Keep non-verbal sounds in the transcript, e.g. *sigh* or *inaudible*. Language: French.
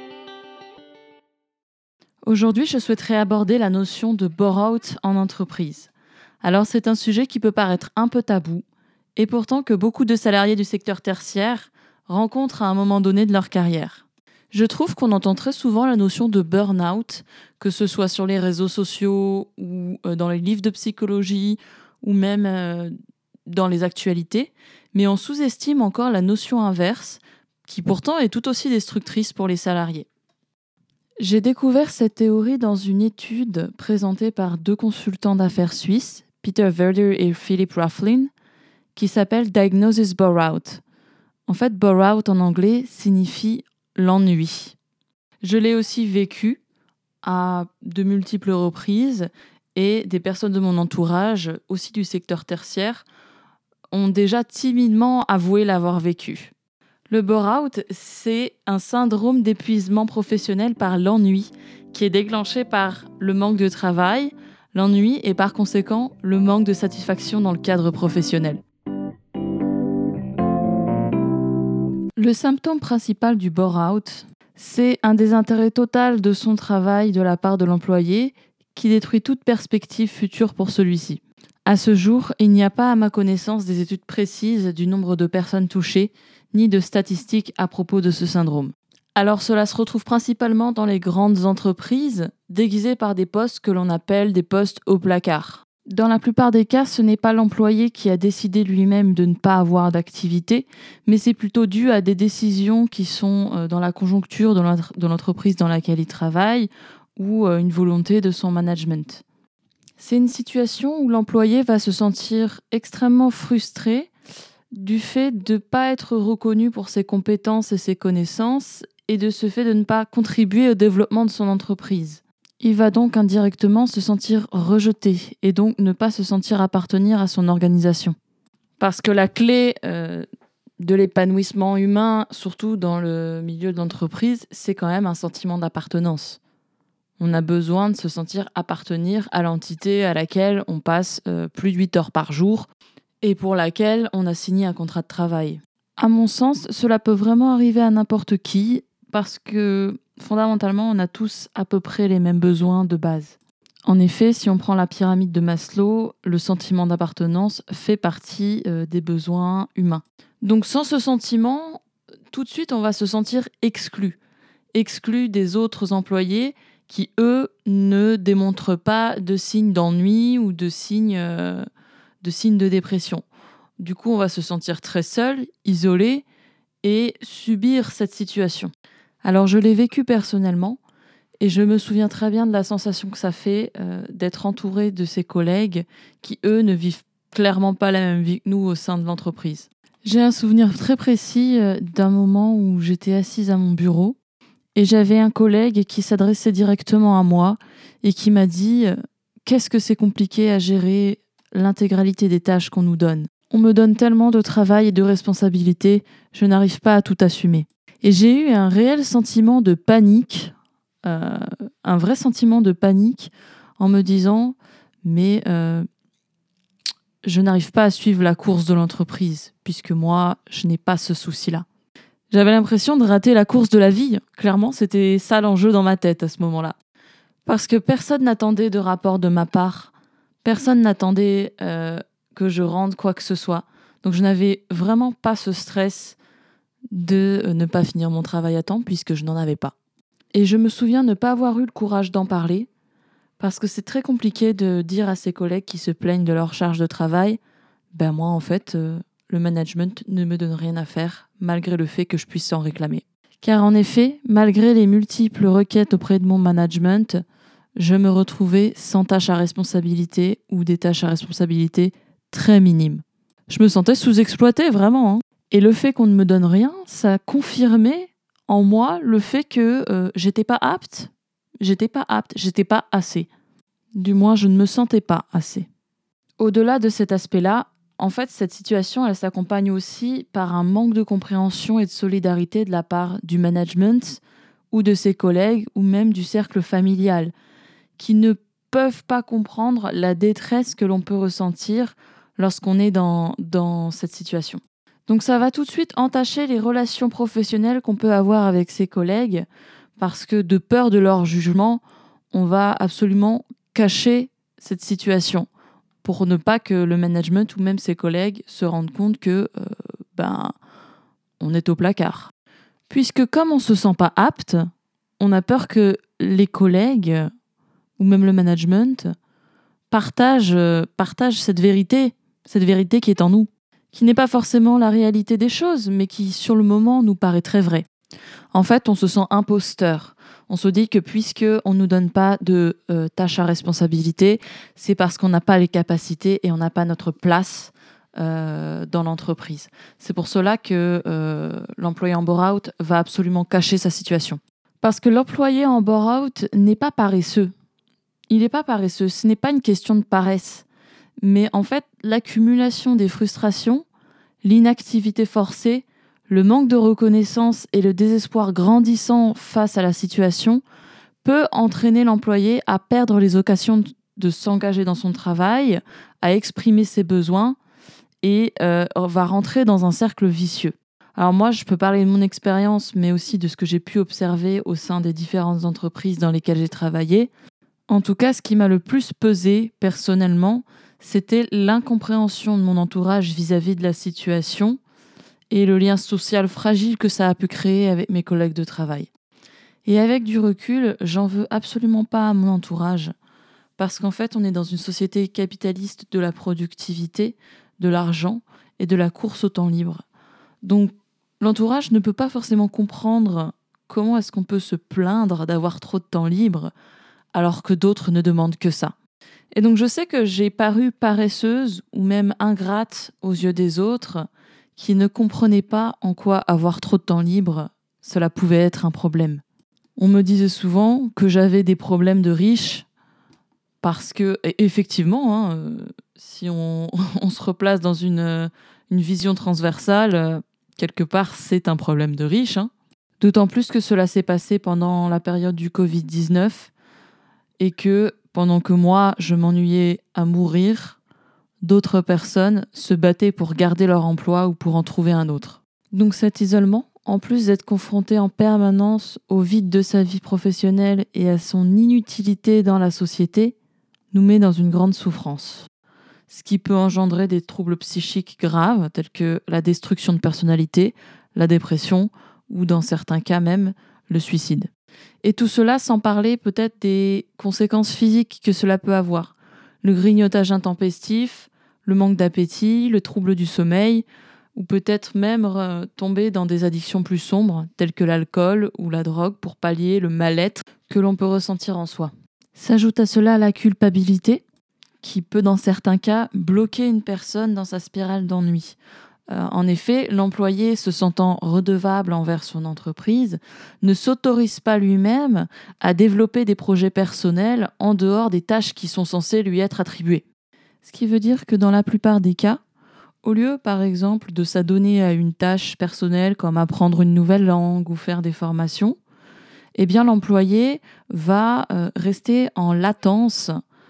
Aujourd'hui, je souhaiterais aborder la notion de bore-out en entreprise. Alors, c'est un sujet qui peut paraître un peu tabou, et pourtant que beaucoup de salariés du secteur tertiaire rencontrent à un moment donné de leur carrière. Je trouve qu'on entend très souvent la notion de burn-out, que ce soit sur les réseaux sociaux ou euh, dans les livres de psychologie ou même euh, dans les actualités, mais on sous-estime encore la notion inverse, qui pourtant est tout aussi destructrice pour les salariés. J'ai découvert cette théorie dans une étude présentée par deux consultants d'affaires suisses, Peter Werder et Philip Rufflin, qui s'appelle Diagnosis Bore-out. En fait, bore-out en anglais signifie l'ennui. Je l'ai aussi vécu à de multiples reprises et des personnes de mon entourage, aussi du secteur tertiaire, ont déjà timidement avoué l'avoir vécu. Le bore-out, c'est un syndrome d'épuisement professionnel par l'ennui qui est déclenché par le manque de travail, l'ennui et par conséquent le manque de satisfaction dans le cadre professionnel. Le symptôme principal du bore-out, c'est un désintérêt total de son travail de la part de l'employé qui détruit toute perspective future pour celui-ci. À ce jour, il n'y a pas à ma connaissance des études précises du nombre de personnes touchées, ni de statistiques à propos de ce syndrome. Alors cela se retrouve principalement dans les grandes entreprises, déguisées par des postes que l'on appelle des postes au placard. Dans la plupart des cas, ce n'est pas l'employé qui a décidé lui-même de ne pas avoir d'activité, mais c'est plutôt dû à des décisions qui sont euh, dans la conjoncture de l'entreprise dans laquelle il travaille ou euh, une volonté de son management. C'est une situation où l'employé va se sentir extrêmement frustré du fait de ne pas être reconnu pour ses compétences et ses connaissances et de ce fait de ne pas contribuer au développement de son entreprise. Il va donc indirectement se sentir rejeté et donc ne pas se sentir appartenir à son organisation. Parce que la clé euh, de l'épanouissement humain, surtout dans le milieu de l'entreprise, c'est quand même un sentiment d'appartenance. On a besoin de se sentir appartenir à l'entité à laquelle on passe euh, plus de 8 heures par jour et pour laquelle on a signé un contrat de travail. À mon sens, cela peut vraiment arriver à n'importe qui parce que fondamentalement, on a tous à peu près les mêmes besoins de base. En effet, si on prend la pyramide de Maslow, le sentiment d'appartenance fait partie euh, des besoins humains. Donc sans ce sentiment, tout de suite, on va se sentir exclu. Exclu des autres employés qui, eux, ne démontrent pas de signes d'ennui ou de signes, euh, de signes de dépression. Du coup, on va se sentir très seul, isolé et subir cette situation. Alors, je l'ai vécu personnellement et je me souviens très bien de la sensation que ça fait euh, d'être entouré de ses collègues qui, eux, ne vivent clairement pas la même vie que nous au sein de l'entreprise. J'ai un souvenir très précis euh, d'un moment où j'étais assise à mon bureau et j'avais un collègue qui s'adressait directement à moi et qui m'a dit euh, Qu'est-ce que c'est compliqué à gérer l'intégralité des tâches qu'on nous donne? On me donne tellement de travail et de responsabilités, je n'arrive pas à tout assumer. Et j'ai eu un réel sentiment de panique, euh, un vrai sentiment de panique en me disant Mais euh, je n'arrive pas à suivre la course de l'entreprise, puisque moi, je n'ai pas ce souci-là. J'avais l'impression de rater la course de la vie. Clairement, c'était ça l'enjeu dans ma tête à ce moment-là. Parce que personne n'attendait de rapport de ma part. Personne n'attendait euh, que je rende quoi que ce soit. Donc je n'avais vraiment pas ce stress de euh, ne pas finir mon travail à temps puisque je n'en avais pas. Et je me souviens ne pas avoir eu le courage d'en parler parce que c'est très compliqué de dire à ses collègues qui se plaignent de leur charge de travail, ben moi en fait, euh, le management ne me donne rien à faire, malgré le fait que je puisse s'en réclamer. Car en effet, malgré les multiples requêtes auprès de mon management, je me retrouvais sans tâches à responsabilité ou des tâches à responsabilité très minimes. Je me sentais sous-exploité vraiment. Hein. Et le fait qu'on ne me donne rien, ça confirmait en moi le fait que euh, j'étais pas apte, j'étais pas apte, j'étais pas assez. Du moins, je ne me sentais pas assez. Au-delà de cet aspect-là, en fait, cette situation, elle s'accompagne aussi par un manque de compréhension et de solidarité de la part du management ou de ses collègues ou même du cercle familial, qui ne peuvent pas comprendre la détresse que l'on peut ressentir lorsqu'on est dans, dans cette situation. Donc ça va tout de suite entacher les relations professionnelles qu'on peut avoir avec ses collègues, parce que de peur de leur jugement, on va absolument cacher cette situation pour ne pas que le management ou même ses collègues se rendent compte que euh, ben on est au placard. Puisque comme on se sent pas apte, on a peur que les collègues ou même le management partagent, euh, partagent cette vérité, cette vérité qui est en nous, qui n'est pas forcément la réalité des choses, mais qui sur le moment nous paraît très vraie. En fait, on se sent imposteur. On se dit que puisque on nous donne pas de euh, tâches à responsabilité, c'est parce qu'on n'a pas les capacités et on n'a pas notre place euh, dans l'entreprise. C'est pour cela que euh, l'employé en bore-out va absolument cacher sa situation. Parce que l'employé en bore-out n'est pas paresseux. Il n'est pas paresseux. Ce n'est pas une question de paresse. Mais en fait, l'accumulation des frustrations, l'inactivité forcée, le manque de reconnaissance et le désespoir grandissant face à la situation peut entraîner l'employé à perdre les occasions de s'engager dans son travail, à exprimer ses besoins et euh, va rentrer dans un cercle vicieux. Alors moi, je peux parler de mon expérience, mais aussi de ce que j'ai pu observer au sein des différentes entreprises dans lesquelles j'ai travaillé. En tout cas, ce qui m'a le plus pesé personnellement, c'était l'incompréhension de mon entourage vis-à-vis de la situation et le lien social fragile que ça a pu créer avec mes collègues de travail. Et avec du recul, j'en veux absolument pas à mon entourage, parce qu'en fait, on est dans une société capitaliste de la productivité, de l'argent et de la course au temps libre. Donc, l'entourage ne peut pas forcément comprendre comment est-ce qu'on peut se plaindre d'avoir trop de temps libre, alors que d'autres ne demandent que ça. Et donc, je sais que j'ai paru paresseuse ou même ingrate aux yeux des autres, qui ne comprenaient pas en quoi avoir trop de temps libre, cela pouvait être un problème. On me disait souvent que j'avais des problèmes de riche parce que, effectivement, hein, euh, si on, *laughs* se replace dans une, vision transversale, euh, quelque part, c'est un problème de riche. Hein. D'autant plus que cela s'est passé pendant la période du Covid-19 et que pendant que moi, je m'ennuyais à mourir, d'autres personnes se battaient pour garder leur emploi ou pour en trouver un autre. Donc cet isolement, en plus d'être confronté en permanence au vide de sa vie professionnelle et à son inutilité dans la société, nous met dans une grande souffrance, ce qui peut engendrer des troubles psychiques graves tels que la destruction de personnalité, la dépression ou dans certains cas même le suicide. Et tout cela sans parler peut-être des conséquences physiques que cela peut avoir. Le grignotage intempestif, le manque d'appétit, le trouble du sommeil, ou peut-être même euh, tomber dans des addictions plus sombres, telles que l'alcool ou la drogue, pour pallier le mal-être que l'on peut ressentir en soi. S'ajoute à cela la culpabilité, qui peut dans certains cas bloquer une personne dans sa spirale d'ennui. Euh, en effet, l'employé, se sentant redevable envers son entreprise, ne s'autorise pas lui-même à développer des projets personnels en dehors des tâches qui sont censées lui être attribuées. Ce qui veut dire que dans la plupart des cas, au lieu par exemple de s'adonner à une tâche personnelle comme apprendre une nouvelle langue ou faire des formations, eh bien l'employé va euh, rester en latence